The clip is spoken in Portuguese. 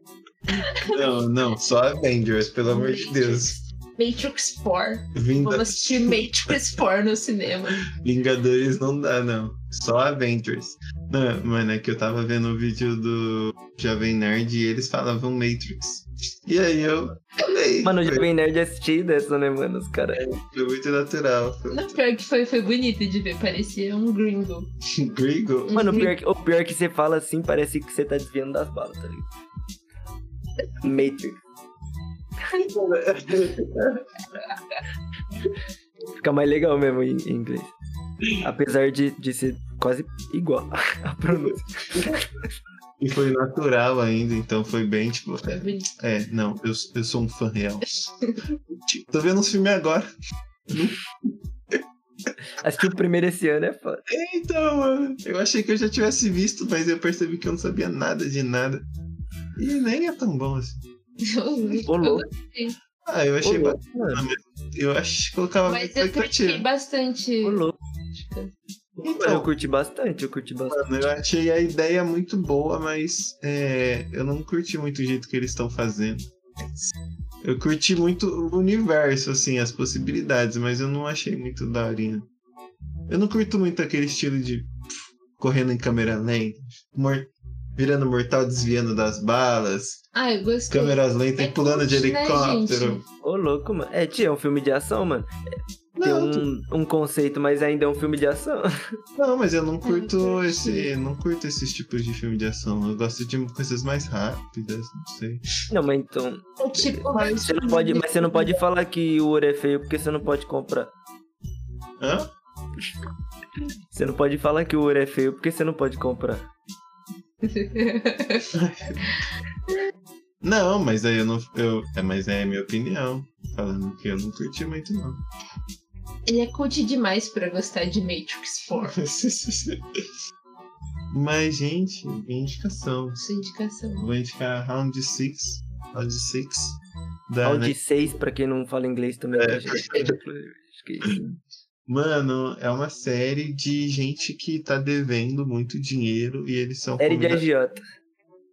Não, não, só Avengers, pelo amor de Deus. Matrix 4. Vamos Vinda, assistir Matrix 4 no cinema. Vingadores não dá, não. Só Avengers. Não, mano, é que eu tava vendo o vídeo do Jovem Nerd e eles falavam Matrix. E aí eu falei. Mano, o foi, Jovem Nerd assistir dessa, né, mano? Os caras. foi muito natural. Foi- Não, pior que foi, foi bonito de ver, parecia um gringo. Gringo? Mano, o pior, que, o pior que você fala assim, parece que você tá desviando das balas, tá ligado? Matrix. Fica mais legal mesmo em, em inglês. Apesar de, de ser quase igual a pronúncia. E foi natural ainda, então foi bem tipo. Foi bonito. É, não, eu, eu sou um fã real. Tipo, Tô vendo uns filmes agora. Assistir o primeiro esse ano é foda. Então, mano, eu achei que eu já tivesse visto, mas eu percebi que eu não sabia nada de nada. E nem é tão bom assim. Um Ô, louco. Ah, eu Ô, achei. ba- louco, mano. Eu acho que colocava muita Mas eu critiquei expectativa. bastante. Ô, louco. Mano, eu Então, curti bastante, eu curti bastante. mano, eu achei a ideia muito boa, mas é, eu não curti muito o jeito que eles estão fazendo. Eu curti muito o universo, assim, as possibilidades, mas eu não achei muito daorinha. Eu não curto muito aquele estilo de pff, correndo em câmera lenta, mor- virando mortal, desviando das balas, Ah, eu gostei. câmeras lentas É e pulando de cult, né, helicóptero. Ô, louco, mano. É, tia, é um filme de ação, mano. Tem Não, um, um conceito, mas ainda é um filme de ação. Não, mas É, eu não curto curti. esse. Não curto esses tipos de filme de ação. Eu gosto de coisas mais rápidas, não sei. Não, mas então. É tipo, Você não pode, mas você não pode falar que o ouro é feio porque você não pode comprar. Hã? Você não pode falar que o ouro é feio porque você não pode comprar. Não, mas aí eu não. Eu, é, mas é a minha opinião. Falando que eu não curti muito, não. Ele é coach demais pra gostar de Matrix 4. Mas, gente, minha indicação. Sua indicação. Vou indicar Round 6. Round 6. Da Round 6, pra quem não fala inglês também. né? É. né, gente? Acho que é isso. Mano, é uma série de gente que tá devendo muito dinheiro e eles são Série de convidados agiota.